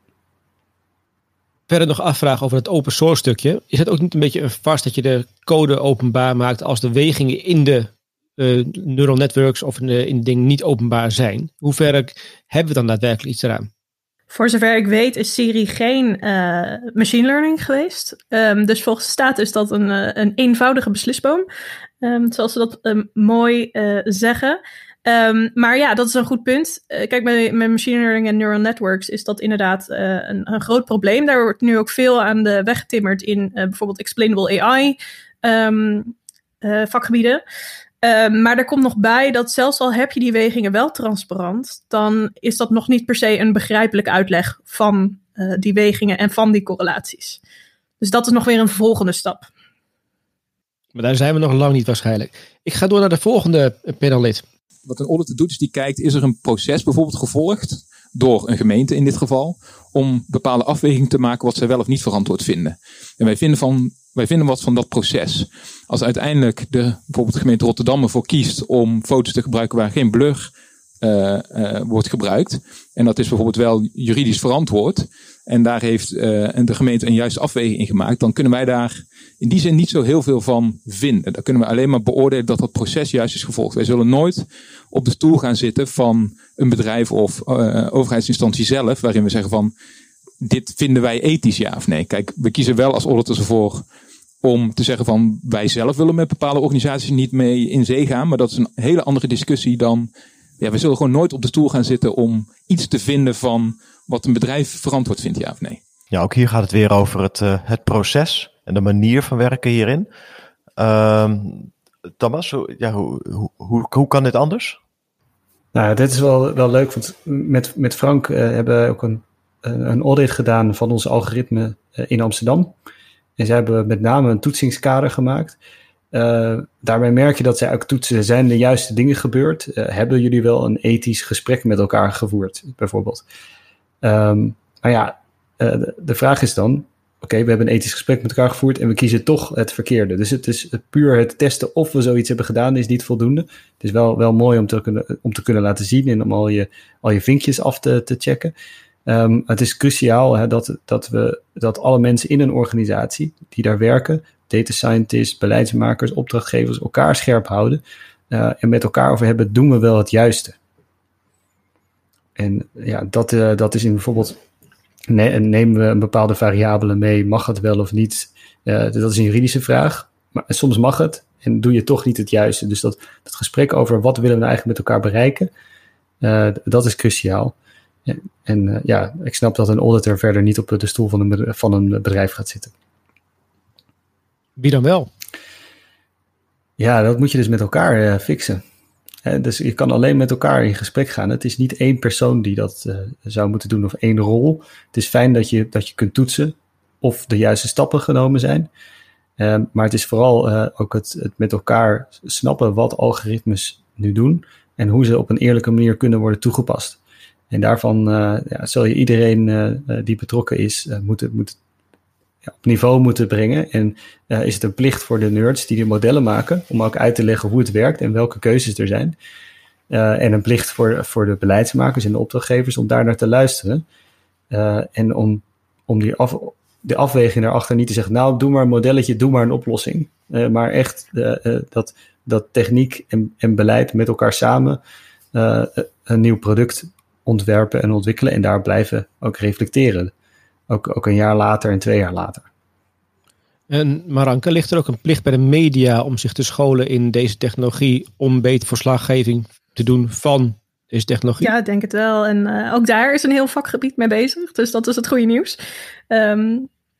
verder nog afvragen over het open source stukje. Is het ook niet een beetje een vast dat je de code openbaar maakt als de wegingen in de uh, neural networks of in de, in ding niet openbaar zijn? Hoe ver hebben we dan daadwerkelijk iets eraan? Voor zover ik weet is Siri geen uh, machine learning geweest. Um, dus volgens de staat is dat een, uh, een eenvoudige beslisboom. Um, zoals ze dat um, mooi zeggen. Um, maar ja, dat is een goed punt. Uh, kijk, bij, met machine learning en neural networks is dat inderdaad uh, een, een, groot probleem. Daar wordt nu ook veel aan de weg getimmerd in uh, bijvoorbeeld explainable AI um, vakgebieden. Um, maar er komt nog bij dat zelfs al heb je die wegingen wel transparant, dan is dat nog niet per se een begrijpelijke uitleg van die wegingen en van die correlaties. Dus dat is nog weer een volgende stap. Maar daar zijn we nog lang niet waarschijnlijk. Ik ga door naar de volgende panellid wat een auditor doet, is die kijkt, is er een proces bijvoorbeeld gevolgd door een gemeente in dit geval, om bepaalde afwegingen te maken wat zij wel of niet verantwoord vinden. En wij vinden, van, wij vinden wat van dat proces. Als uiteindelijk de, bijvoorbeeld gemeente Rotterdam ervoor kiest om foto's te gebruiken waar geen blur uh, uh, wordt gebruikt, en dat is bijvoorbeeld wel juridisch verantwoord, en daar heeft uh, de gemeente een juiste afweging in gemaakt, dan kunnen wij daar in die zin niet zo heel veel van vinden. Dan kunnen we alleen maar beoordelen dat dat proces juist is gevolgd. Wij zullen nooit op de stoel gaan zitten van een bedrijf of uh, overheidsinstantie zelf, waarin we zeggen van dit vinden wij ethisch ja of nee. Kijk, we kiezen wel als auditors ervoor om te zeggen van wij zelf willen met bepaalde organisaties niet mee in zee gaan, maar dat is een hele andere discussie dan ja, we zullen gewoon nooit op de stoel gaan zitten om iets te vinden van wat een bedrijf verantwoord vindt, ja of nee. Ja, ook hier gaat het weer over het, uh, het proces en de manier van werken hierin. Uh, Thomas, hoe, ja, hoe, hoe, hoe, hoe kan dit anders? Nou, dit is wel, wel leuk, want met, met Frank uh, hebben we ook een, een audit gedaan van onze algoritme uh, in Amsterdam. En zij hebben met name een toetsingskader gemaakt. Uh, daarbij merk je dat zij ook toetsen, zijn de juiste dingen gebeurd? Uh, hebben jullie wel een ethisch gesprek met elkaar gevoerd, bijvoorbeeld? Um, maar ja, uh, de, de, vraag is dan, oké, we hebben een ethisch gesprek met elkaar gevoerd en we kiezen toch het verkeerde. Dus het is puur het testen of we zoiets hebben gedaan is niet voldoende. Het is wel, wel mooi om te, kunnen, om te kunnen laten zien en om al je, al je vinkjes af te, te checken. Um, het is cruciaal hè, dat, dat, we, dat alle mensen in een organisatie die daar werken, data scientists, beleidsmakers, opdrachtgevers, elkaar scherp houden uh, en met elkaar over hebben, doen we wel het juiste. En ja, dat, uh, dat is in bijvoorbeeld ne nemen we een bepaalde variabele mee? Mag het wel of niet? Uh, dat is een juridische vraag. Maar soms mag het en doe je toch niet het juiste. Dus dat, dat gesprek over wat willen we nou eigenlijk met elkaar bereiken, uh, dat is cruciaal. En, en ja, ik snap dat een auditor verder niet op de stoel van een, van een bedrijf gaat zitten. Wie dan wel? Ja, dat moet je dus met elkaar fixen dus je kan alleen met elkaar in gesprek gaan. Het is niet één persoon die dat uh, zou moeten doen of één rol. Het is fijn dat je, dat je kunt toetsen of de juiste stappen genomen zijn. Uh, maar het is vooral uh, ook het, het met elkaar snappen wat algoritmes nu doen en hoe ze op een eerlijke manier kunnen worden toegepast. En daarvan ja, zal je iedereen die betrokken is, moeten, op niveau moeten brengen. En uh, is het een plicht voor de nerds die de modellen maken om ook uit te leggen hoe het werkt en welke keuzes er zijn. Uh, en een plicht voor, voor de beleidsmakers en de opdrachtgevers om daar naar te luisteren. Uh, en om, om die af, de afweging daarachter niet te zeggen, nou doe maar een modelletje, doe maar een oplossing. maar echt dat, dat techniek en, en beleid met elkaar samen een nieuw product ontwerpen en ontwikkelen en daar blijven ook reflecteren. Ook, ook een jaar later en twee jaar later. En Maranke, ligt er ook een plicht bij de media om zich te scholen in deze technologie om beter verslaggeving te doen van deze technologie? Ja, ik denk het wel. En uh, ook daar is een heel vakgebied mee bezig. Dus dat is het goede nieuws. Um,